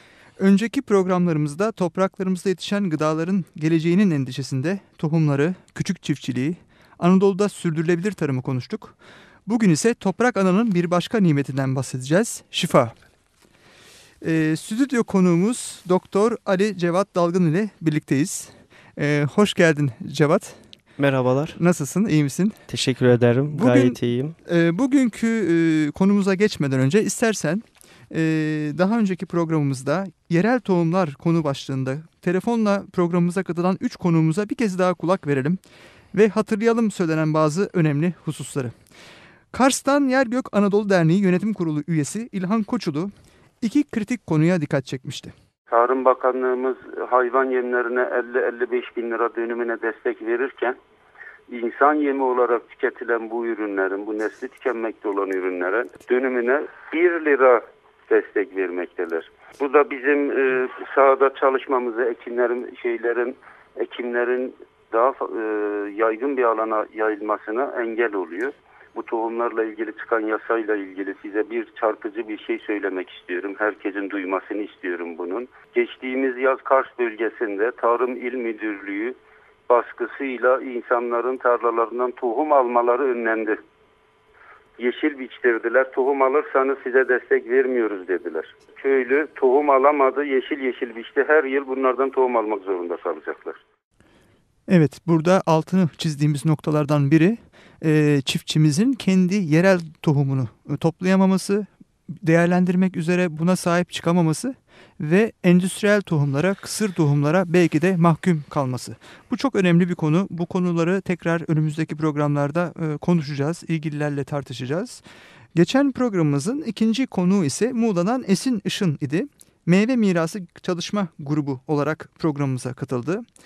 Önceki programlarımızda topraklarımızda yetişen gıdaların geleceğinin endişesinde tohumları, küçük çiftçiliği, Anadolu'da sürdürülebilir tarımı konuştuk. Bugün ise Toprak Ana'nın bir başka nimetinden bahsedeceğiz, şifa. Ee, stüdyo konuğumuz Doktor Ali Cevat Dalgın ile birlikteyiz. Ee, hoş geldin Cevat. Merhabalar. Nasılsın, iyi misin? Teşekkür ederim, Bugün, gayet iyiyim. E, bugünkü e, konumuza geçmeden önce istersen e, daha önceki programımızda yerel tohumlar konu başlığında telefonla programımıza katılan 3 konuğumuza bir kez daha kulak verelim ve hatırlayalım söylenen bazı önemli hususları. Kars'tan Yer Gök Anadolu Derneği Yönetim Kurulu üyesi İlhan Koçulu iki kritik konuya dikkat çekmişti. Tarım Bakanlığımız hayvan yemlerine 50-55 bin lira dönümüne destek verirken insan yemi olarak tüketilen bu ürünlerin, bu nesli tükenmekte olan ürünlere dönümüne 1 lira destek vermekteler. Bu da bizim e, sahada çalışmamızı, ekinlerin, şeylerin, ekimlerin daha e, yaygın bir alana yayılmasına engel oluyor bu tohumlarla ilgili çıkan yasayla ilgili size bir çarpıcı bir şey söylemek istiyorum. Herkesin duymasını istiyorum bunun. Geçtiğimiz yaz Kars bölgesinde Tarım İl Müdürlüğü baskısıyla insanların tarlalarından tohum almaları önlendi. Yeşil biçtirdiler. Tohum alırsanız size destek vermiyoruz dediler. Köylü tohum alamadı. Yeşil yeşil biçti. Her yıl bunlardan tohum almak zorunda kalacaklar. Evet burada altını çizdiğimiz noktalardan biri e, çiftçimizin kendi yerel tohumunu e, toplayamaması, değerlendirmek üzere buna sahip çıkamaması ve endüstriyel tohumlara, kısır tohumlara belki de mahkum kalması. Bu çok önemli bir konu. Bu konuları tekrar önümüzdeki programlarda e, konuşacağız, ilgililerle tartışacağız. Geçen programımızın ikinci konuğu ise Muğla'dan Esin Işın idi. Meyve Mirası Çalışma Grubu olarak programımıza katıldı